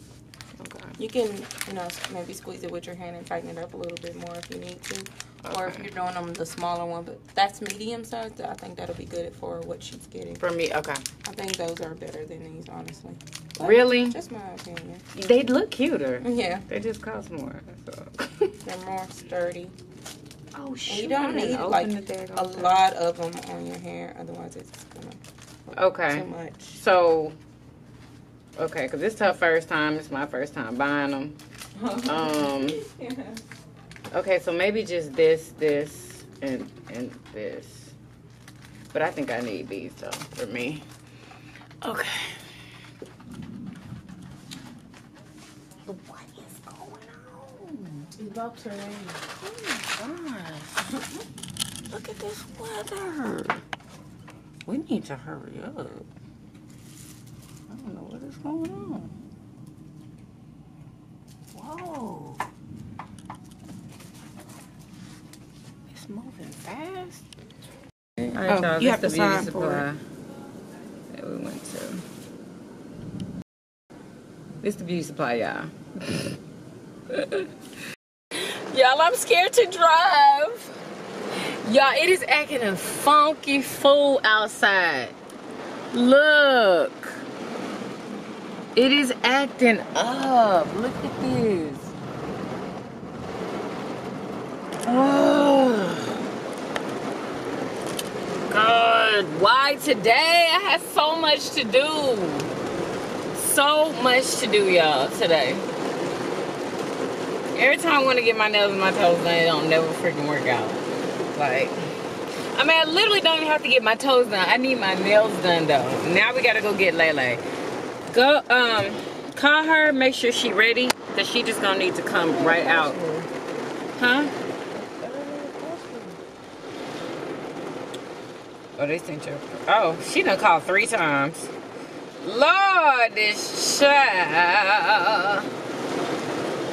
Okay. You can, you know, maybe squeeze it with your hand and tighten it up a little bit more if you need to. Or if you're doing them the smaller one, but that's medium size. I think that'll be good for what she's getting. For me, okay. I think those are better than these, honestly. But Really? Just my opinion. They look cuter. Yeah, They just cost more. So. they're more sturdy. oh And shoot! you don't need like a don't lot of them on your hair, otherwise it's gonna look Okay. too much. So, okay, because it's her first time. It's my first time buying them. Um, okay, so maybe just this, this, and and this. But I think I need these though for me. Okay. What is going on? It's about to rain. Oh my gosh. Look at this weather. We need to hurry up. I don't know what is going on. Fast. All right, Oh, y'all, you have the to beauty sign for supply it. that we went to. This the beauty supply, y'all. y'all, I'm scared to drive. Y'all, it is acting a funky fool outside. Look. It is acting up. Look at this. Oh. Why today? I had so much to do. So much to do, y'all, today. Every time I want to get my nails and my toes done, it don't never freaking work out. Like, I mean, I literally don't even have to get my toes done. I need my nails done, though. Now we got to go get Lele. Go, um, call her, make sure she ready, because she just gonna need to come right out. Huh? Oh, they sent you. Oh, she done called three times. Lord, this child.